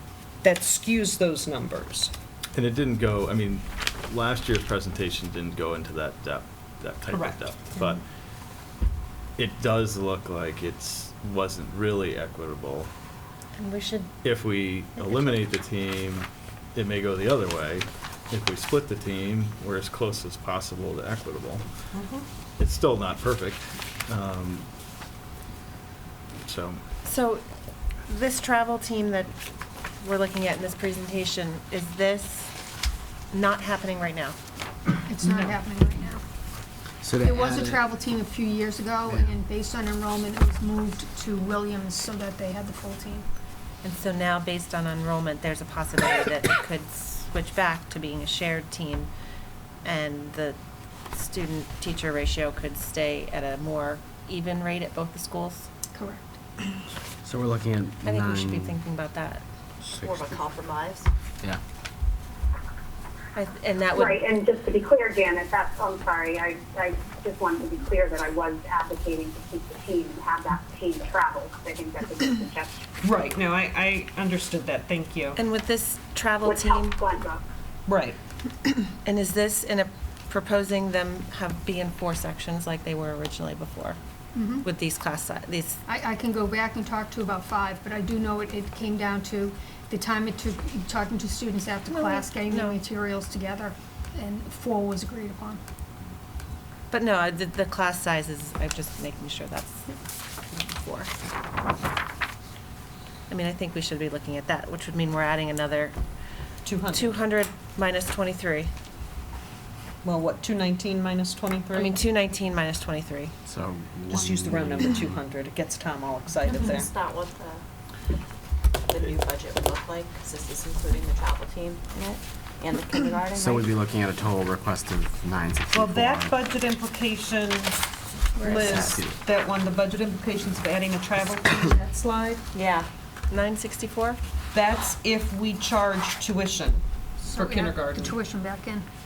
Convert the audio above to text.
that skews those numbers. And it didn't go, I mean, last year's presentation didn't go into that depth, that type of Correct. depth. But it does look like it's, wasn't really equitable. And we should, If we eliminate the team, it may go the other way. If we split the team, we're as close as possible to equitable. It's still not perfect. um, So, so this travel team that we're looking at in this presentation, is this not happening right now? It's not happening right now. So to There was add a it- travel team a few years ago, Yeah. and based on enrollment, it was moved to Williams so that they had the full team. And so now, based on enrollment, there's a possibility that it could switch back to being a shared team, and the student-teacher ratio could stay at a more even rate at both the schools? Correct. So we're looking at I think we should be nine, thinking about that. six- more of a compromise. Yeah. I- And that would, Right, and just to be clear, Janet, that's, I'm sorry, I, I just wanted to be clear that I was advocating to keep the team and have that team travel, because I think that's a good suggestion. Right. No, I, I understood that, thank you. and with this travel Which helps team, Glenda. Right. and is this in a, proposing them have, be in four sections like they were originally before? Mm-hmm. With these class, si- these I, I can go back and talk to about five, but I do know it, it came down to the time it took, talking to students after No, class, getting the no. materials together, and four was agreed upon. But no, I- the, the class sizes, I'm just making sure that's four. I mean, I think we should be looking at that, which would mean we're adding another 200. 200 minus 23. Well, what, 219 minus 23? I mean, 219 minus 23. So. Just use the round number, 200. It gets Tom all excited there. That's not what the, the new budget would look like, because this is including the travel team in it and the kindergarten, So we'd right? be looking at a total request of nine sixty-four. Well, that budget implication list, that? that one, the budget implications of adding a travel fee, that slide, Yeah, 964? that's if we charge tuition So for we have kindergarten. The tuition back in.